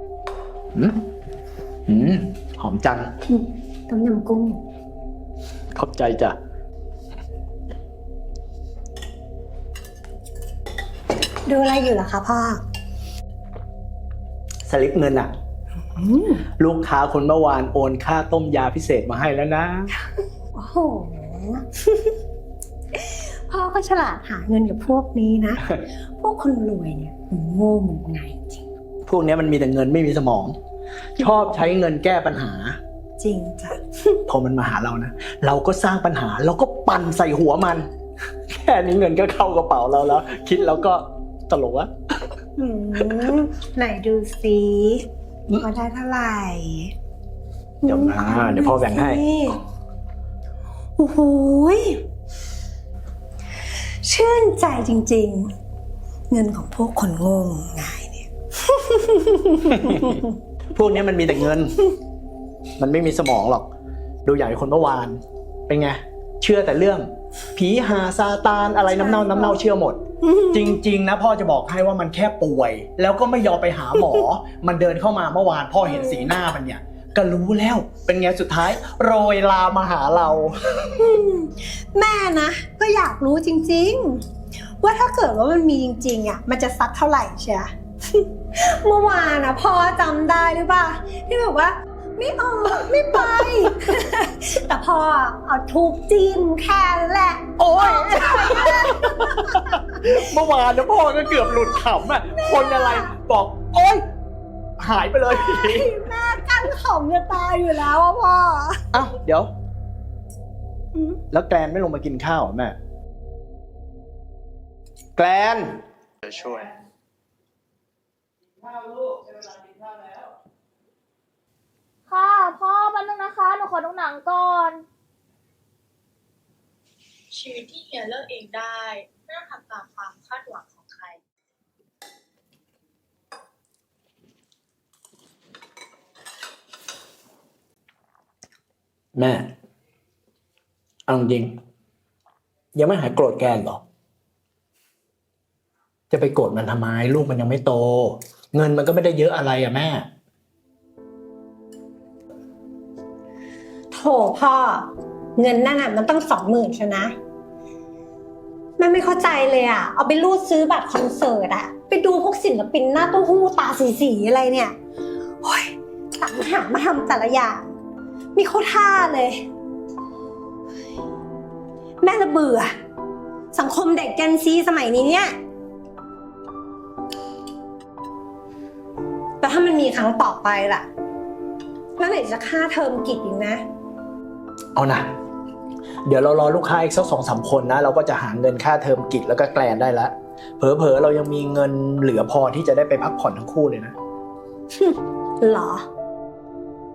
อืมอืมหอมจังอืมต้มยำกุ้ง ขอบใจจ้ะ ดูอะไรอยู่ล่ะคะพ่อ สลิปเงินอะอืมลูกค้าคนเมื่อวานโอนค่าต้มยาพิเศษมาให้แล้วนะ โอ้โห พ่อก็ฉลาดหาเงินกับพวกนี้นะ พวกคนรวยเนี่ยมันโง่เหมือนไงจริง พวกเนี้ยมันมีแต่เงินไม่มีสมอง ชอบใช้เงินแก้ปัญหา จริงจ้ะพอมันมาหาเรานะเราก็สร้างปัญหาเราก็ปั่นใส่หัวมัน แค่นี้เงินก็เข้ากระเป๋าเราแล้ว คิดแล้วก็ตลกวะอืมไหนดูสิว่าได้เท่าไหร่เดี๋ยวมาเดี๋ยวพ่อแบ่งให้โอ้โหยชื่นใจจริง ๆ เงินของพวกคนโง่งมงายเนี่ย พวกนี้มันมีแต่เงิน มันไม่มีสมองหรอก ดูอย่างคนเมื่อวาน เป็นไง เชื่อแต่เรื่อง ผีหาซาตานอะไรน้ำเน่าน้ำเน่าเชื่อหมด จริง ๆ นะพ่อจะบอกให้ว่ามันแค่ป่วย แล้วก็ไม่ยอมไปหาหมอ มันเดินเข้ามาเมื่อวาน พ่อเห็นสีหน้ามันเนี่ย ก็รู้แล้ว เป็นไงสุดท้าย โรยลามาหาเรา แม่นะ ก็อยากรู้จริง ๆ ว่าถ้าเกิดว่ามันมีจริงๆอะมันจะซัดเท่าไหร่เชีย เมื่อวานนะพ่อจำได้หรือเปล่าที่แบบว่า ไม่ออกไม่ไป แต่พ่อเอาทูบจิ้มแค่นั้นแหละ โอ้ยเมื่อวานนะพ่อก็เกือบหลุดขำอะคนอะไรบอก โอ๊ยหายไปเลยผีแม่กันขำจะตายอยู่แล้วอะพ่ออ้าวเดี๋ยวอืมแล้วแกรนไม่ลงมากินข้าวเหรอแม่ แกรนจะช่วย ค่ะพ่อแป๊บนึงนะคะ หนูขอดูหนังก่อน ชีวิตที่เฮียเลือกเองได้ไม่ต้องทำตามความคาดหวังของใคร แม่เอาจริง ยังไม่หายโกรธแกนเหรอ จะไปโกรธมันทำไม ลูกมันยังไม่โต เงินมันก็ไม่ได้เยอะอะไรอะแม่ โถพ่อ เงินนั่นอะมันต้องสองหมื่นใช่นะแม่ไม่เข้าใจเลยอะ เอาไปรูดซื้อบัตรคอนเสิร์ตอะ ไปดูพวกศิลปินหน้าเต้าหู้ตาสีๆอะไรเนี่ยโอ้ยตักหามาทำแต่ละอย่างมีเข้าท่าเลย แม่ละเบื่อ สังคมเด็กเจนซีสมัยนี้เนี่ย มันมีครั้งต่อไปล่ะ แล้วไหนจะค่าเทอมกิจอีกนะ เอานะ เดี๋ยวเรารอลูกค้าอีกสักสองสามคนนะ เราก็จะหาเงินค่าเทอมกิจแล้วก็แกลนได้แล้วเผลอๆเรายังมีเงินเหลือพอที่จะได้ไปพักผ่อนทั้งคู่เลยนะ หรอ